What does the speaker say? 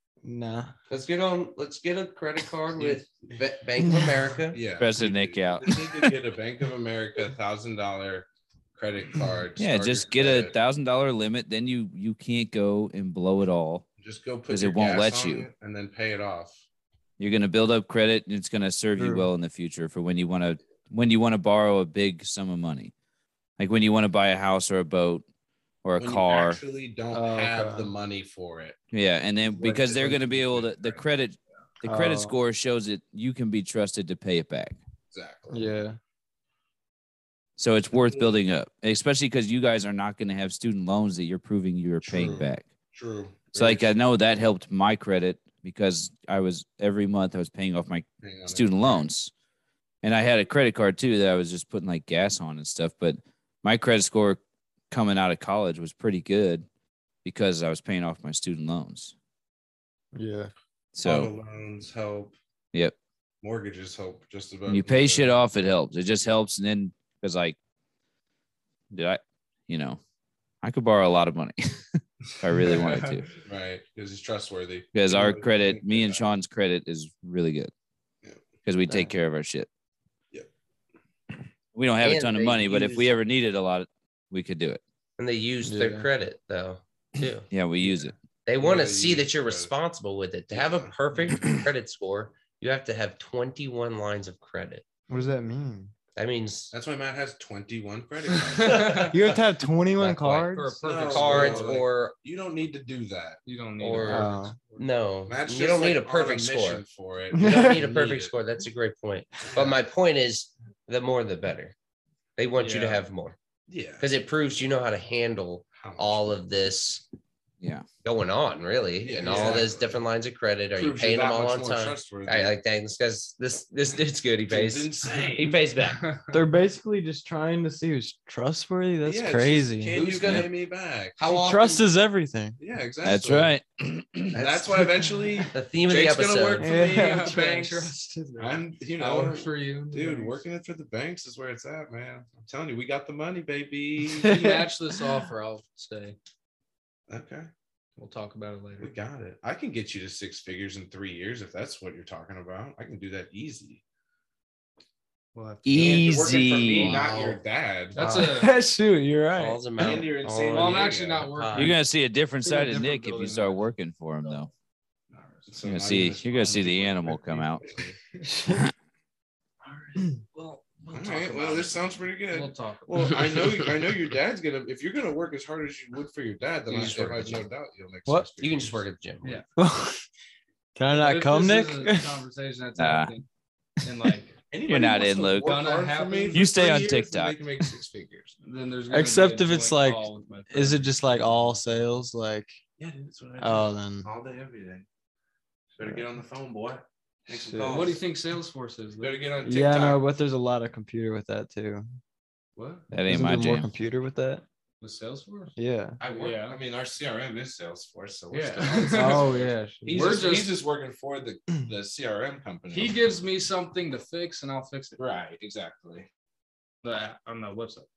Nah. Let's get on. Let's get a credit card Yeah. with Ba- Bank of America. Yeah. Best of you Nick do. out. You need to get a Bank of America thousand dollar credit card. Yeah, start just your get a credit, thousand dollar limit. Then you you can't go and blow it all. Just go put 'cause your it won't gas let on you. it and then pay it off. You're gonna build up credit, and it's gonna serve you True. well in the future for when you want to when you want to borrow a big sum of money, like when you want to buy a house or a boat or a When you car. actually don't Oh, have okay. the money for it. yeah, and then Worth because it they're when gonna you be able build to the credit. credit the credit Oh. score shows that you can be trusted to pay it back. Exactly. Yeah. So it's worth Mhm. building up, especially because you guys are not going to have student loans that you're proving you're paying True. back. True. So like I know that helped my credit because I was every month I was paying off my Hang on a- student loans. And I had a credit card too that I was just putting like gas on and stuff, but my credit score coming out of college was pretty good because I was paying off my student loans. Yeah. So Auto loans help. Yep. Mortgages help just about. when you pay nothing. shit off, it helps. It just helps. And then because like, did I, you know, I could borrow a lot of money if I really wanted to. Right, because it's trustworthy. Because You our know, credit, me and yeah. Sean's credit, is really good. Yeah. Because we take care of our shit. Yep. We don't have a And ton of they money, but if we use- ever needed a lot, we could do it. And they use Yeah. their credit though too. Yeah, we use it. They want Yeah, to see you that you're got it. responsible with it. To have a Yeah. perfect credit score, you have to have 21 lines of credit. What does that mean? That means That's why Matt has 21 credit cards. You you have to have 21 Not quite. for a cards. perfect No. cards score, like- or You don't need to do that. you don't need or- or, Oh. no. Matt's you just, don't need a like, on perfect score. mission for it. You don't need a Need perfect it. score. That's a great point. But my point is the more the better. They want you to Yeah. have more yeah, because it proves you know how to handle How much? all of this Yeah. going on, really, Yeah, and all those exactly. different lines of credit. Are you Proves you're paying them that all much on more time? trustworthy. I like dang, this guy's this this dude's good. He It's pays. Oh. insane. He pays back. They're basically just trying to see who's trustworthy. That's Yeah, it's just, crazy. Can Who's you gonna- pay me back? How often? Trust is everything. Yeah, exactly. That's right. And that's why eventually the theme Jake's of the gonna work episode. for me Yeah. at the banks. Trust is everything. I'm, you I know, work for you, dude, Thanks. working it for the banks is where it's at, man. I'm telling you, we got the money, baby. If you match this offer, I'll stay. okay, We'll talk about it we later. got it. I can get you to six figures in three years if that's what you're talking about. I can do that easy. We'll have to And you're working for Easy. me, not Wow. your dad. That's Wow. a. Shoot, you're right. Calls him out. And you're in San on Well, I'm Diego. actually not working. You're gonna see a different It's in a side of different Nick if you building, start right? working for him, though. So You're gonna now see- just you're gonna see the responding animal to what come they out. say. Well, we'll All talk right. about Well, this it. sounds pretty We'll good. talk. Well, about I it. know, I know your dad's gonna. If you're gonna work as hard as you would for your dad, then You I, just if work I at no the- doubt you'll make. What? six You can just figures. work at the gym. Yeah. Can I If not come, Nick? this is a Conversation that's Nah. happening in like Anybody You're not who wants in, to Luke. work Gonna hard for happen. me for You stay three on years, then TikTok. They can make six figures. then there's gonna be Except a if it's joint like- call with my Is friend. it just like all sales? Like Yeah, dude, that's what I do. Oh, then All day, every day. Better get on the phone, boy. Make some Shit. calls. What do you think Salesforce is? Luke? Better get on TikTok. yeah, no, but there's a lot of computer with that too. What? That ain't Isn't my there more jam. computer with that? With Salesforce? Yeah. I work. Yeah. I mean, our CRM is Salesforce, so we're Yeah. still on Oh Salesforce. yeah. He's, We're just, he's just- just working for the the CRM company. He gives me something to fix and I'll fix it. right, exactly. The app- on the website.